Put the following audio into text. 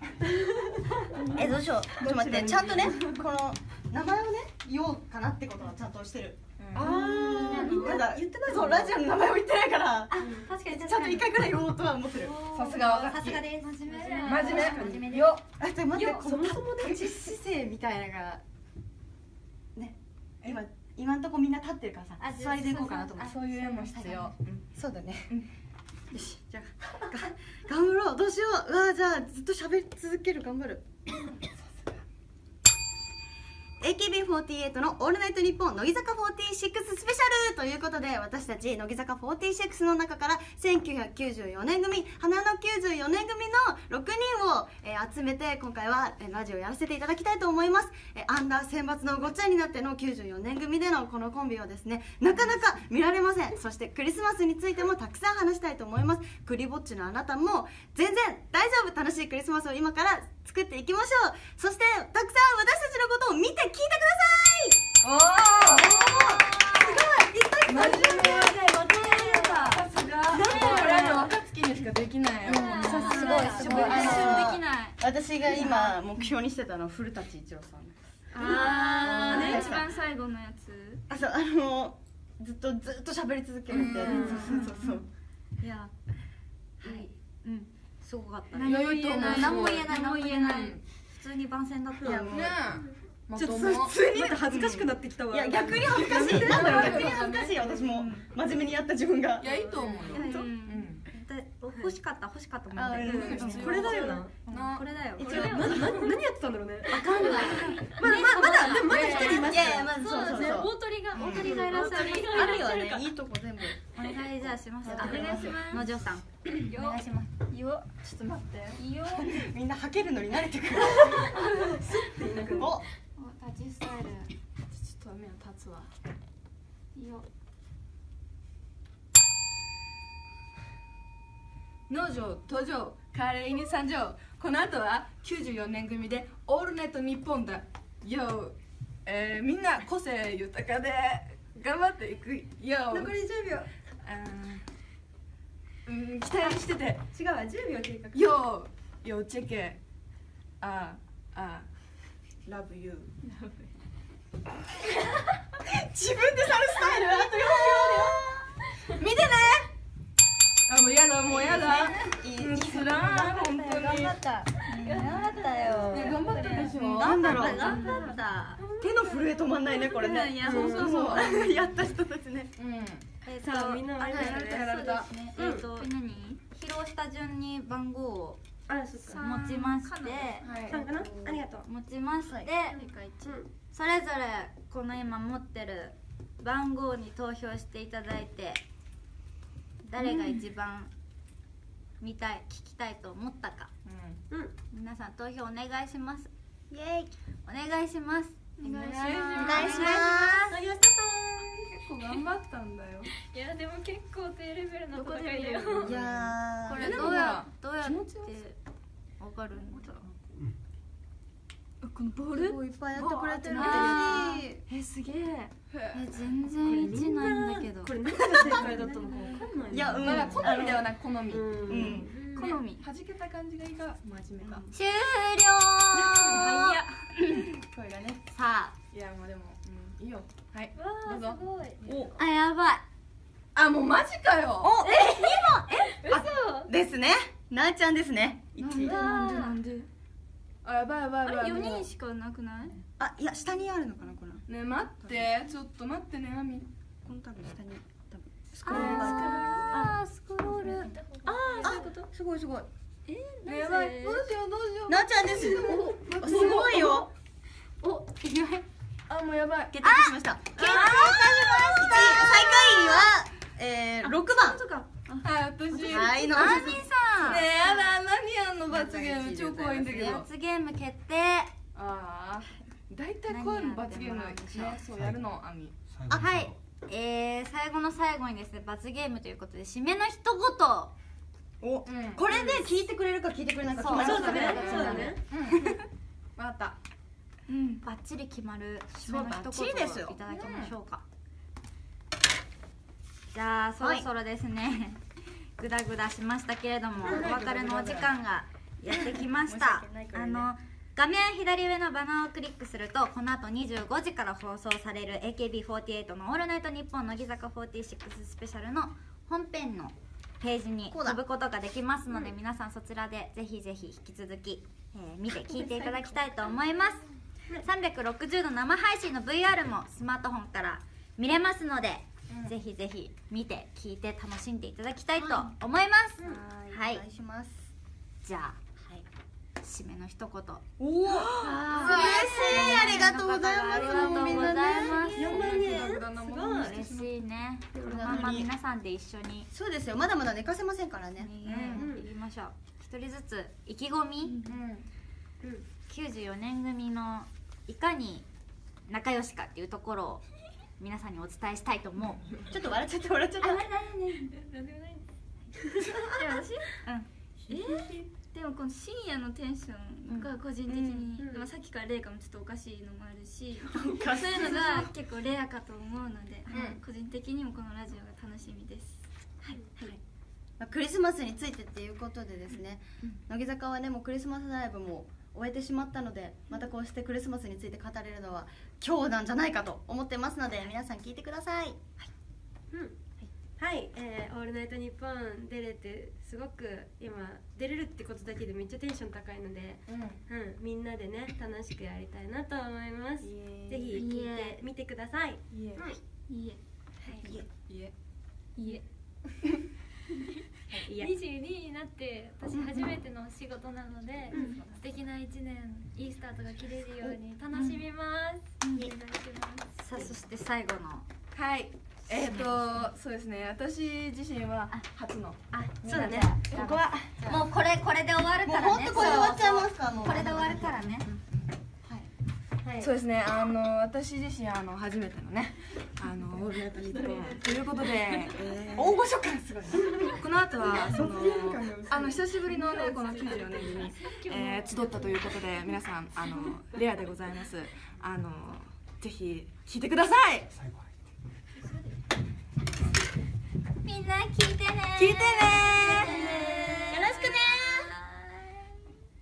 えどうしようちょっと待ってちゃんとねこの名前をね言おうかなってことはちゃんとしてるああみんまなだ言ってないそうラジオの名前を言ってないから確かにちゃんと一回くらい言おうとは思 ってるさすがはさすがです真面真真面面目目でよあちょっと待ってそもそも立ち姿勢みたいなのがね今今んとこみんな立ってるからさあ座りでいこうかなと思ってそういう絵も必要そうだね、よしじゃあが頑 張ろうどうしよううわじゃあずっと喋り続ける頑張る AKB48 の「オールナイトニッポン」乃木坂46スペシャルということで私たち乃木坂46の中から1994年組花の94年組の6人を、えー集めて今回は、えーラジオやらせていただきたいと思います、えーアンダー選抜のごっちゃになっての94年組でのこのコンビをですねなかなか見られませんそしてクリスマスについてもたくさん話したいと思いますクリぼっちのあなたも全然大丈夫楽しいクリスマスを今から作っていきましょうそしてたくさん私たちのことを見て聞いてください真おお面目でまとめれた。さすがこれは若月にしかできないよさすがすすごごいい一瞬できない私が今目標にしてたのは古舘一郎さんあーね一番最後のやつあそうあのずっとずっと喋り続けるってやつそうそうそう目いやはいうんすごかったね余裕と思う何も言えない何も何も言言ええなないい普通に番宣だったいやもうねまちょっととも普通になんか恥ずかしくなってきたわ。いや逆に恥ずかしいなんだろう逆に恥ずかしいよ私も真面目にやった自分がいやいいと思うようんうんで欲しかった欲しかったもんあーねうんこれだよな。なこれだよ一応これだよなな何やってたんだろうね。まだまだでもまだ一人いまいしたやよいやまずそうそうそう大鳥がお二人がいらっしゃいあるよねいいとこ全部お願いじゃあしますかお願いしますのじょさんお願いしますよちょっと待ってみんなはけるのに慣れてくるおお立ちスタイルちょっと目を立つわよ農場登場カレー犬参上この後は94年組で「オールナイトニッポン」だよ、えー、みんな個性豊かで頑張っていくよ残り10秒。うん期待してて違うわ10秒経過。よよチェケああラブユー自分で去るスタイルあと見てねあもうやだもうやだうんつらい本当に頑張った頑張ったよ頑張ったでしょなんだろう頑張った手の震え止まんないねこれねいやそうそうそうやった人たちねうんえっとさあみんなあれやられたやられたそうですねえっとこれ何披露した順に番号をあそっか。持ちましてはい3かな。ありがとう。持ちましてうんそれぞれこの今持ってる番号に投票していただいて誰が一番見たい聞きたいと思ったか皆さん投票お願いしますイエイお願いしますお願いしおま願すいしま結構頑張ったんだよいやでも結構低レベルなどこで戦い見だれよるますいやーここれれどうやどうやっ気持ちよてわかるんだこのボーすごいいっぱいやってくれてるあ嬉しいえすげええ全然一致ないんだけどこれ何が正解だったのかわかんない。いやうんまだ好みだよな好みう。ううんん好み弾けた感じがいいが真面目か終了声がねさあいやもうでも、うん、いいよはいどうぞごいあやばいあもうマジかよですねなあちゃんですね1わああやばいやばいやばい4もう人しかなくないあいや下にあるのかなこれね待ってちょっと待ってねあみこの多分下に多分スクロールがあースクロールああそういうことすごいすごいねやばいどうしようどうしようなあちゃんですおすごいよあもうやばい決定いたしました決定いたしました最下位はえー6番あ私ねはいのアーミンさんえやだ何やんの罰ゲーム超怖いんだけど罰ゲーム決定ああ大体こういうの罰ゲームねそうやるのあみあはいえー、最後の最後にですね罰ゲームということで締めの一言おうんこれで聞いてくれるか聞いてくれないか決まるそうだねそうだねわかったバッチリ決まる締めそうのバッ一チ言リですよをいただきましょうか、じゃあそろそろですね、グダグダしましたけれども、お別れのお時間がやってきました、あの画面左上のバナーをクリックするとこの後25時から放送される AKB48 の「オールナイトニッポン乃木坂46スペシャル」の本編のページに飛ぶことができますので、皆さんそちらでぜひぜひ引き続き、えー見て聞いていただきたいと思います360度生配信の VR もスマートフォンから見れますので、ぜひぜひ見て聞いて楽しんでいただきたいと思います、はいお願いしますじゃあ、締めの一言嬉しいおお嬉しいありがとうございますありがとうございます4万円無駄なものにしてし嬉しいねこのなまま皆さんで一緒にそうですよまだまだ寝かせませんからね逃げいきましょう一人ずつ意気込みまううん94年組のいかに仲良しかっていうところを皆さんにお伝えしたいと思うちょっと笑っちゃった笑っちゃったでもこの深夜のテンションが個人的に、まあ、さっきからレイカもちょっとおかしいのもあるし、 そういうのが結構レアかと思うので、はい個人的にもこのラジオが楽しみですまあクリスマスについてっていうことでですね、乃木坂はねもうクリスマスライブも終えてしまったのでまたこうしてクリスマスについて語れるのは今日なんじゃないかと思ってますので皆さん聞いてくださいはい、えーオールナイトニッポン出れてすごく今出れるってことだけでめっちゃテンション高いので、うん、みんなでね楽しくやりたいなと思います。ぜひ聞いてみてください。いいえいえいいえいや22になって私初めてのお仕事なので素敵な一年いいスタートが切れるように楽しみますお願いしますさあそして最後のはいえっ、ー、とそうですね私自身は初のあそうだねここはもうこれこれで終わるもうからね本当これ終わっちゃいますからもうこれで終わるからねはいそうですねあの私自身あの初めてのねあ のオールナイトニッポンということで、大御所感すごいこの後はそのあの久しぶりのねこの94年に、えー集ったということで皆さんあのレアでございますあのぜひ聞いてくださいみんな聞いてね聞いてねよろしくね